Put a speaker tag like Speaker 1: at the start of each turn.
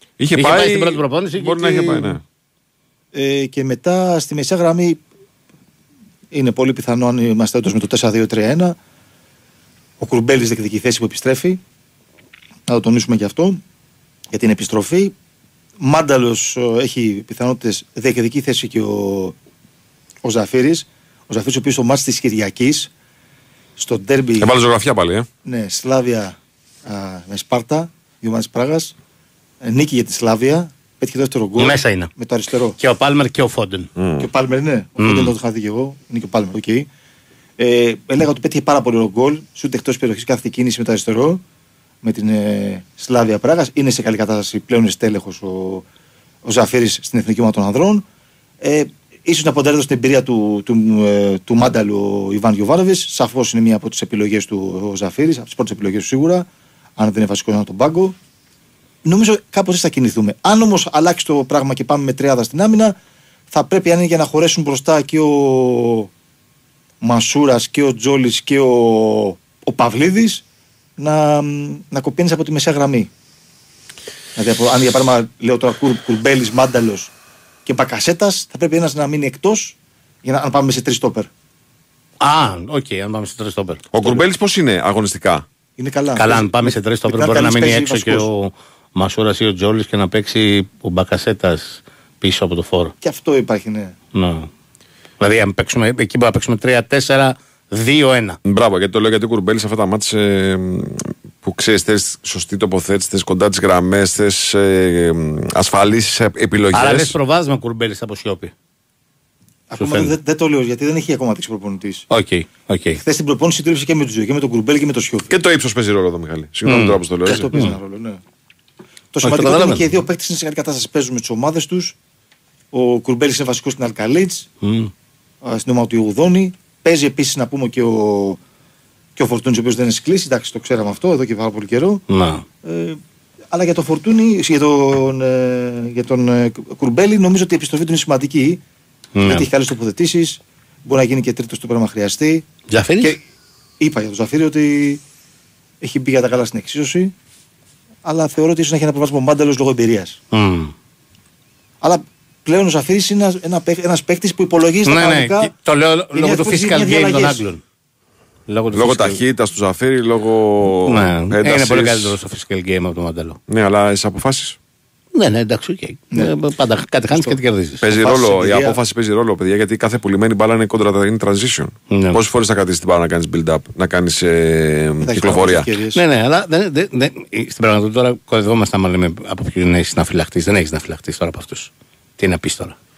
Speaker 1: Είχε,
Speaker 2: Είχε
Speaker 1: πάει,
Speaker 2: πάει στην πρώτη προπόνηση
Speaker 1: Μπορεί
Speaker 2: και
Speaker 1: να είχε
Speaker 2: εκεί-
Speaker 1: πάει, ναι.
Speaker 3: Ε, και μετά στη μεσαία γραμμή είναι πολύ πιθανό αν είμαστε έντος με το 4-2-3-1 ο Κουρμπέλης διεκδικεί θέση που επιστρέφει να το τονίσουμε και αυτό για την επιστροφή Μάνταλος έχει πιθανότητες διεκδική θέση και ο, ο Ζαφύρης. Ο Ζαφύρης, ο οποίος στο μάτι της Κυριακής, στο ντέρμπι.
Speaker 1: Έβαλε ζωγραφιά πάλι, ε.
Speaker 3: Ναι, Σλάβια α, με Σπάρτα, Ιωάννη Πράγας. Νίκη για τη Σλάβια. Πέτυχε το δεύτερο γκολ.
Speaker 2: Μέσα είναι.
Speaker 3: Με το αριστερό.
Speaker 2: Και ο Πάλμερ και ο Φόντεν.
Speaker 3: Και ο Πάλμερ είναι. Ο Φόντεν το είχα δει και εγώ. Είναι και ο Πάλμερ, οκ. Ε, έλεγα ότι πέτυχε πάρα πολύ ο γκολ. Σούτ εκτός περιοχής κάθε κίνηση με το αριστερό. Με την ε, Σλάβια Πράγας. Είναι σε καλή κατάσταση πλέον στέλεχος ο, ο Ζαφύρη στην εθνική ομάδα των ανδρών. Ε, ίσως να ποντάρει στην εμπειρία του, του, ε, του Μάνταλου ο Ιβάν Γιοβάνοβη. Σαφώς είναι μία από τις επιλογές του ο Ζαφύρη, από τις πρώτες επιλογές του σίγουρα. Αν δεν είναι βασικός να τον πάγκο. Νομίζω κάπως έτσι θα κινηθούμε. Αν όμως αλλάξει το πράγμα και πάμε με τριάδα στην άμυνα, θα πρέπει αν είναι για να χωρέσουν μπροστά και ο Μασούρας και ο Τζόλης και ο, ο Παυλίδης να, να κοπίνει από τη μεσαία γραμμή. Δηλαδή, από- αν για παράδειγμα λέω τώρα κουρ, Κουρμπέλης, Μάνταλος και Μπακασέτας, θα πρέπει ένας να μείνει εκτός για να αν πάμε σε τρεις στόπερ.
Speaker 2: Α, οκ, αν πάμε σε τρεις στόπερ.
Speaker 1: Ο Κουρμπέλης πώς είναι αγωνιστικά;
Speaker 3: Είναι καλά.
Speaker 2: Καλά, αν
Speaker 3: Παίζει-
Speaker 2: πάμε σε τρεις στόπερ
Speaker 3: Μετά
Speaker 2: μπορεί να
Speaker 3: καλής
Speaker 2: μείνει
Speaker 3: παίζει
Speaker 2: έξω και
Speaker 3: βασικός.
Speaker 2: ο Μασούρα ή ο Τζόλης και να παίξει ο Μπακασέτας πίσω από το φόρο.
Speaker 3: Και αυτό υπάρχει, ναι.
Speaker 2: Ναι. Δηλαδή, αν παίξουμε, εκεί μπορεί να παίξουμε 3-4-2-1.
Speaker 1: Μπράβο, γιατί το λέω γιατί ο Κουρμπέλης σε αυτά τα μάτια ε, που ξέρεις, θες σωστή τοποθέτηση, θες κοντά τις γραμμές, θες ε, ασφαλεί επιλογές.
Speaker 2: Άρα λες προβάδισμα κουρμπέλης από σιώπη.
Speaker 3: Ακόμα
Speaker 2: φαίνεται.
Speaker 3: δεν, δεν το λέω γιατί δεν έχει ακόμα δείξει προπονητής.
Speaker 2: Οκ, οκ.
Speaker 3: Χθες την προπόνηση δούλεψε και με τους δύο, και με τον Κουρμπέλ και με τον Σιώπη.
Speaker 1: Και το ύψος παίζει ρόλο εδώ, Μιχάλη. Συγγνώμη
Speaker 2: Μμ.
Speaker 1: τώρα που το λέω.
Speaker 3: Και
Speaker 1: έτσι.
Speaker 3: αυτό παίζει ένα ρόλο, ναι. Το σημαντικό είναι
Speaker 2: καταλαβαίνω.
Speaker 3: και οι δύο παίκτες είναι σε καλή κατάσταση. Παίζουν με τις ομάδες τους. Ο Κουρμπέλης είναι βασικός στην Αλκαλίτς,
Speaker 2: Μμ.
Speaker 3: στην ομάδα του Ιουδόνη. Παίζει επίσης να πούμε και ο, και ο Φορτούνης, ο οποίος δεν είναι σκλήσει. Εντάξει, το ξέραμε αυτό εδώ και πάρα πολύ καιρό.
Speaker 2: Να.
Speaker 3: Ε, αλλά για τον Φορτούνη, για τον, ε, για τον ε, Κουρμπέλη, νομίζω ότι η επιστροφή του είναι σημαντική.
Speaker 2: Ναι.
Speaker 3: Γιατί έχει καλές τοποθετήσεις. Μπορεί να γίνει και τρίτος στο πράγμα χρειαστεί.
Speaker 2: Τζαφίρι.
Speaker 3: Και είπα για τον Ζαφίρι ότι έχει μπει για τα καλά στην εξίσωση. Αλλά θεωρώ ότι ίσως να έχει ένα πρόβλημα ο Μάνταλος λόγω εμπειρίας.
Speaker 2: Μμ.
Speaker 3: Αλλά πλέον ο Ζαφίρι είναι ένας, ένα, παίκ- ένας παίκτης που υπολογίζει τα
Speaker 2: Ναι, ναι.
Speaker 3: κανονικά.
Speaker 2: και Το λέω
Speaker 3: Είναι
Speaker 2: λόγω του
Speaker 3: εύκολη
Speaker 2: physical
Speaker 3: μια
Speaker 2: game των
Speaker 3: διαλλαγές.
Speaker 2: Άγγλων. Λόγω, του
Speaker 1: Λόγω
Speaker 2: physical-
Speaker 1: ταχύτητας του Ζαφίρι, λόγω.
Speaker 2: Ναι, είναι
Speaker 1: έντασης.
Speaker 2: πολύ καλύτερος στο physical game από τον Μανταλό.
Speaker 1: Ναι, αλλά στις αποφάσεις.
Speaker 2: Ναι, ναι, εντάξει, οκ. Ε, Πάντα κάτι χάνεις και κάτι κερδίζεις.
Speaker 1: Παίζει
Speaker 3: Αποφάσεις,
Speaker 1: ρόλο, η
Speaker 3: εμπειρία.
Speaker 1: απόφαση παίζει ρόλο, παιδιά, γιατί κάθε πουλημένη μπάλα είναι κόντρα, είναι transition.
Speaker 2: Ναι.
Speaker 1: Πόσες φορές θα κρατήσεις την μπάλα να κάνεις build-up, να κάνεις ε,
Speaker 3: έχεις
Speaker 1: κυκλοφορία;
Speaker 3: πάρα πολλές ευκαιρίες.
Speaker 2: Ναι, ναι, αλλά δεν, δεν, δεν, στην πραγματικότητα τώρα κορυδευόμαστε άμα λέμε από ποιον έχεις να φυλαχτείς. Δεν έχεις να φυλαχτείς τώρα από αυτούς. Τι να πει τώρα.